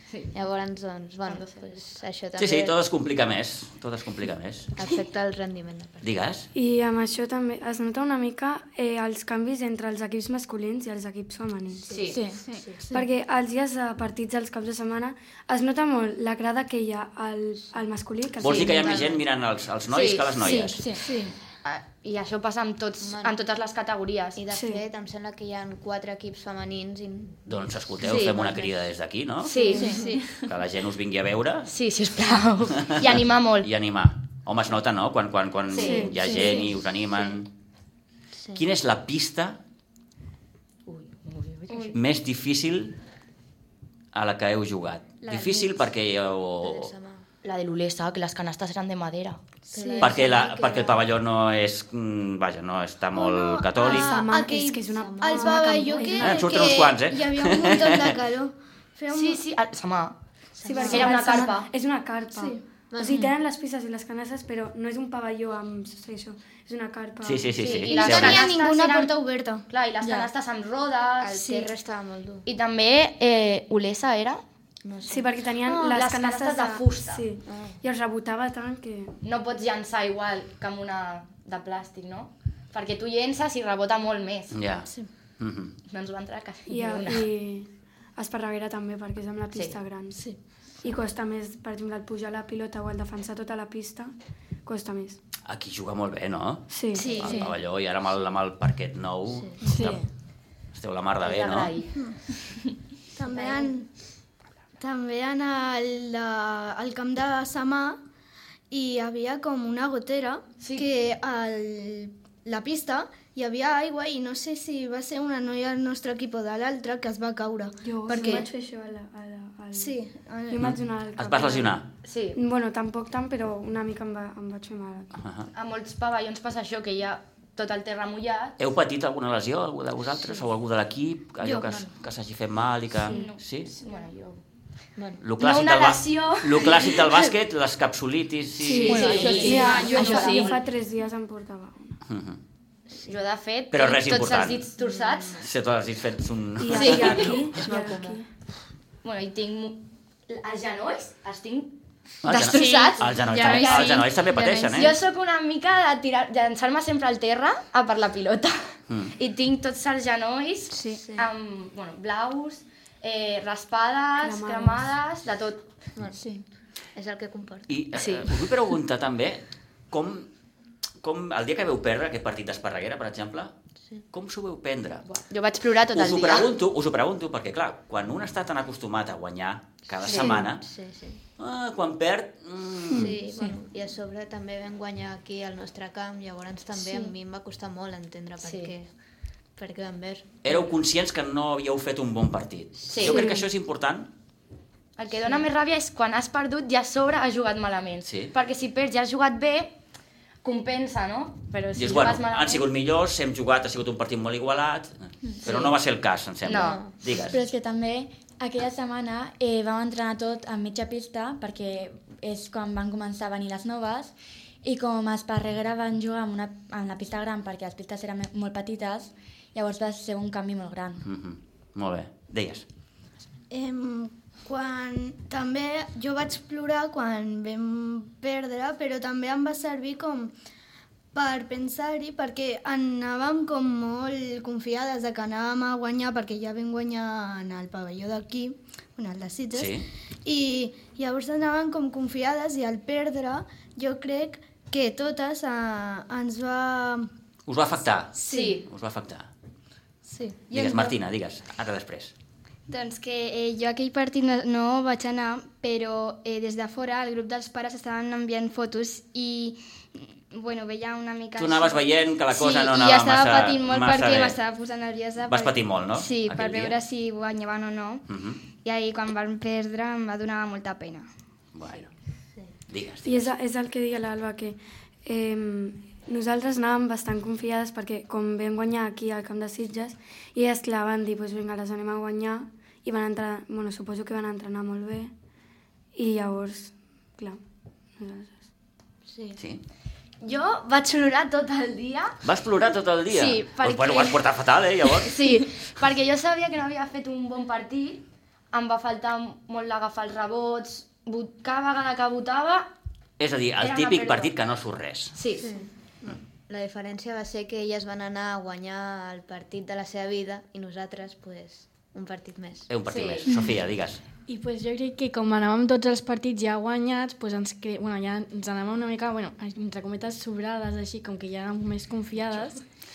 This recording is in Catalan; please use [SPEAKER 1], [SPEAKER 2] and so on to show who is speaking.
[SPEAKER 1] Sí. Llavors, doncs, bueno, pues, això també
[SPEAKER 2] Sí, sí, tot es complica més, tot es complica més.
[SPEAKER 1] afecta el rendiment del partit.
[SPEAKER 2] Digues?
[SPEAKER 3] I amb això també es nota una mica eh, els canvis entre els equips masculins i els equips femenins.
[SPEAKER 4] Sí.
[SPEAKER 5] Sí.
[SPEAKER 3] Sí. Perquè els dies de partits dels caps de setmana es nota molt la grada que hi ha al, al masculí. Que
[SPEAKER 2] Vols
[SPEAKER 3] sí,
[SPEAKER 2] dir que hi ha més gent mirant els, els nois
[SPEAKER 4] Sí,
[SPEAKER 2] que les noies?
[SPEAKER 5] Sí, sí.
[SPEAKER 4] Ah, I això passa amb, tots,
[SPEAKER 1] Bueno.
[SPEAKER 4] amb totes les categories.
[SPEAKER 1] I de sí. fet, em sembla que hi ha quatre equips femenins i
[SPEAKER 2] Doncs escolteu,
[SPEAKER 4] Sí,
[SPEAKER 2] fem una
[SPEAKER 4] molt bé.
[SPEAKER 2] crida des d'aquí, no?
[SPEAKER 4] Sí, sí, sí.
[SPEAKER 2] Que la gent us vingui a veure
[SPEAKER 4] Sí, sisplau. I animar molt.
[SPEAKER 2] i animar. Home, es nota, no?, quan, quan, quan
[SPEAKER 4] Sí,
[SPEAKER 2] hi ha
[SPEAKER 4] sí,
[SPEAKER 2] gent i us animen.
[SPEAKER 1] Sí.
[SPEAKER 2] Quina és la pista més difícil a la que heu jugat? difícil perquè... O...
[SPEAKER 1] se m'ha-
[SPEAKER 4] La de l'Ulesa, que les canastes eren de madera.
[SPEAKER 1] Sí.
[SPEAKER 2] Perquè, la, perquè el pavelló no és... mm, Vaja, no està molt catòlic.
[SPEAKER 3] Ah,
[SPEAKER 6] Ah,
[SPEAKER 3] mà,
[SPEAKER 6] aquell-
[SPEAKER 3] és que és una...
[SPEAKER 6] Els pavelló que,
[SPEAKER 2] Ah, en surten
[SPEAKER 6] que
[SPEAKER 2] uns quants, eh?
[SPEAKER 6] hi havia un munt de calor. Feia un...
[SPEAKER 4] Sí, sí, a, Samà.
[SPEAKER 3] Sí,
[SPEAKER 4] perquè era una
[SPEAKER 3] Barcelona
[SPEAKER 4] carpa.
[SPEAKER 3] És una carpa. Sí. O sigui, tenen les pistes i les canasses, però no és un pavelló amb sostre i això. És una carpa.
[SPEAKER 2] Sí, sí, sí. sí,
[SPEAKER 4] i
[SPEAKER 2] sí.
[SPEAKER 6] No
[SPEAKER 4] la
[SPEAKER 2] sembla.
[SPEAKER 6] tenia
[SPEAKER 4] Canastes
[SPEAKER 6] ninguna
[SPEAKER 4] eren-
[SPEAKER 6] porta oberta.
[SPEAKER 4] Clar, i les canastes amb
[SPEAKER 1] El
[SPEAKER 4] rodes.
[SPEAKER 1] sí. terra estava molt dur.
[SPEAKER 4] I també eh, Olesa era?
[SPEAKER 1] No sé.
[SPEAKER 3] Sí, perquè tenien
[SPEAKER 4] Ah,
[SPEAKER 3] les,
[SPEAKER 4] les canastes de fusta. Ah.
[SPEAKER 3] Sí. I els rebotava tant que...
[SPEAKER 4] No pots llançar igual que amb una de plàstic, no? Perquè tu llences i rebota molt més.
[SPEAKER 2] Ja. Mhm.
[SPEAKER 4] No ens va entrar quasi ni
[SPEAKER 3] I,
[SPEAKER 4] una.
[SPEAKER 3] i Esparreguera també, perquè és amb la pista sí. gran. Sí. I costa més, per exemple, el pujar la pilota o el defensar tota la pista, costa més.
[SPEAKER 2] Aquí juga molt bé, no?
[SPEAKER 3] Sí.
[SPEAKER 2] Sí, el pavelló i ara amb el, amb el parquet nou. Sí. Esteu la mar de bé, no?
[SPEAKER 4] Agrair.
[SPEAKER 6] També en, també en el, de- al camp de Samà hi havia com una gotera sí. que al, la pista hi havia aigua i no sé si va ser una noia del nostre equip o de l'altra que es va caure.
[SPEAKER 3] Jo
[SPEAKER 6] perquè...
[SPEAKER 3] vaig fer això a la, a la, al...
[SPEAKER 6] Sí,
[SPEAKER 3] Jo
[SPEAKER 6] a-
[SPEAKER 3] em vaig donar el
[SPEAKER 2] Mm. Et vas lesionar?
[SPEAKER 4] Sí,
[SPEAKER 3] Bueno, tampoc tant, però una mica em, va, em vaig fer mal.
[SPEAKER 2] Ahà.
[SPEAKER 4] a molts pavellons passa això, que hi ha tot el terra mullat.
[SPEAKER 2] Heu patit alguna lesió, algú de vosaltres o algú de l'equip? Allò que, s- que s'hagi fet mal i que... Sí? sí?
[SPEAKER 4] Bueno, jo...
[SPEAKER 2] Lo clàssic
[SPEAKER 4] una
[SPEAKER 2] del ba-
[SPEAKER 4] lesió.
[SPEAKER 2] Lo clàssic del bàsquet, les capsulitis... Sí.
[SPEAKER 3] Bueno,
[SPEAKER 4] això sí.
[SPEAKER 3] Ja, jo,
[SPEAKER 4] Això
[SPEAKER 3] això,
[SPEAKER 4] Ah, sí.
[SPEAKER 3] jo fa tres dies em portava una.
[SPEAKER 4] Jo, de fet,
[SPEAKER 2] Però
[SPEAKER 4] tinc
[SPEAKER 2] res
[SPEAKER 4] tots
[SPEAKER 2] important.
[SPEAKER 4] els dits torçats.
[SPEAKER 2] Se t'ho has dit fet un...
[SPEAKER 3] I,
[SPEAKER 4] Sí.
[SPEAKER 3] i aquí, i aquí.
[SPEAKER 4] Bueno, i tinc... mo- Els genolls els tinc...
[SPEAKER 2] Els geno-
[SPEAKER 4] destrossats.
[SPEAKER 2] Els genolls,
[SPEAKER 4] Ja
[SPEAKER 2] també,
[SPEAKER 4] veig,
[SPEAKER 2] els
[SPEAKER 4] sí.
[SPEAKER 2] genolls també pateixen,
[SPEAKER 4] Jo
[SPEAKER 2] eh?
[SPEAKER 4] sóc una mica de tirar, llançar-me sempre al terra a per la pilota. Mm. I tinc tots els genolls sí. amb bueno, blaus, eh, raspades, cremades,
[SPEAKER 3] Cremades.
[SPEAKER 4] de tot.
[SPEAKER 1] És el que comporta.
[SPEAKER 2] I eh, us vull preguntar també com, com el dia que veu perdre aquest partit d'Esparreguera, per exemple, com s'ho veu prendre?
[SPEAKER 4] Jo vaig plorar tot
[SPEAKER 2] us
[SPEAKER 4] el
[SPEAKER 2] ho
[SPEAKER 4] dia.
[SPEAKER 2] pregunto, us ho pregunto, perquè clar, quan un està tan acostumat a guanyar cada setmana,
[SPEAKER 1] Sí, sí.
[SPEAKER 2] ah, quan perd... Mm,
[SPEAKER 1] Sí, bueno, i a sobre també vam guanyar aquí al nostre camp, llavors també sí. a mi em va costar molt entendre per
[SPEAKER 4] Sí.
[SPEAKER 1] sí. què per què vam ver.
[SPEAKER 2] éreu conscients que no havíeu fet un bon partit.
[SPEAKER 4] Sí.
[SPEAKER 2] Jo crec que això és important.
[SPEAKER 4] El que dona més ràbia és quan has perdut i a sobre has jugat malament.
[SPEAKER 2] Sí.
[SPEAKER 4] Perquè si perds i has jugat bé, compensa, no? Però si
[SPEAKER 2] Dius,
[SPEAKER 4] jugues
[SPEAKER 2] bueno,
[SPEAKER 4] malament...
[SPEAKER 2] han sigut millors, hem jugat, ha sigut un partit molt igualat, però no va ser el cas, em sembla.
[SPEAKER 4] No.
[SPEAKER 2] Digues.
[SPEAKER 5] Però és que també aquella setmana eh, vam entrenar tot a mitja pista perquè és quan van començar a venir les noves i com a Esparreguera van jugar amb, una, amb la pista gran perquè les pistes eren molt petites, llavors va ser un canvi molt gran.
[SPEAKER 2] Mhm. Molt bé. Deies.
[SPEAKER 6] Em, quan també jo vaig plorar quan vam perdre, però també em va servir com per pensar-hi, perquè anàvem com molt confiades de que anàvem a guanyar, perquè ja vam guanyar en el pavelló d'aquí, en el de Sitges,
[SPEAKER 2] Sí.
[SPEAKER 6] i llavors anàvem com confiades i al perdre jo crec que totes eh, ens va...
[SPEAKER 2] Us va afectar?
[SPEAKER 4] Sí.
[SPEAKER 2] Us va afectar.
[SPEAKER 6] Sí.
[SPEAKER 2] Digues, Martina, digues. Ara després.
[SPEAKER 7] Doncs que eh, jo aquell partit no, no vaig anar, però eh, des de fora el grup dels pares estaven enviant fotos i, mm, bueno, veia una mica...
[SPEAKER 2] Tu anaves veient que la cosa
[SPEAKER 7] sí,
[SPEAKER 2] no
[SPEAKER 7] i
[SPEAKER 2] anava
[SPEAKER 7] estava
[SPEAKER 2] massa-
[SPEAKER 7] patint molt
[SPEAKER 2] massa
[SPEAKER 7] perquè
[SPEAKER 2] bé.
[SPEAKER 7] m'estava posant nerviosa.
[SPEAKER 2] Vas patir molt, no?
[SPEAKER 7] Sí, per
[SPEAKER 2] Aquell dia.
[SPEAKER 7] veure si guanyaven o no.
[SPEAKER 2] Mhm.
[SPEAKER 7] I ahir quan van perdre em va donar molta pena.
[SPEAKER 2] Bueno. Digues,
[SPEAKER 3] I
[SPEAKER 2] digues.
[SPEAKER 3] és, és el que deia l'Alba, que eh, nosaltres anàvem bastant confiades perquè com vam guanyar aquí al Camp de Sitges, i elles clar van dir, doncs pues vinga, les anem a guanyar, i van entrar, bueno, suposo que van entrenar molt bé, i llavors, clar, nosaltres...
[SPEAKER 2] Sí.
[SPEAKER 4] Jo vaig plorar tot el dia
[SPEAKER 2] Vas plorar tot el dia?
[SPEAKER 4] Sí,
[SPEAKER 2] Doncs,
[SPEAKER 4] perquè-
[SPEAKER 2] Bueno, ho has portat fatal, eh, llavors?
[SPEAKER 4] Sí, perquè jo sabia que no havia fet un bon partit, em va faltar molt l'agafar els rebots, bot... cada vegada que votava...
[SPEAKER 2] És a dir,
[SPEAKER 4] Era
[SPEAKER 2] el
[SPEAKER 4] una
[SPEAKER 2] típic
[SPEAKER 4] pèrdua.
[SPEAKER 2] partit que no surt res.
[SPEAKER 4] Sí, sí.
[SPEAKER 1] La diferència va ser que elles van anar a guanyar el partit de la seva vida i nosaltres, pues, un partit més.
[SPEAKER 2] Eh, un partit sí. més. Sofia, digues.
[SPEAKER 8] I pues, jo crec que com anàvem tots els partits ja guanyats, pues, ens, cre... bueno, ja ens anàvem una mica, bueno, entre cometes, sobrades, així, com que ja érem més confiades.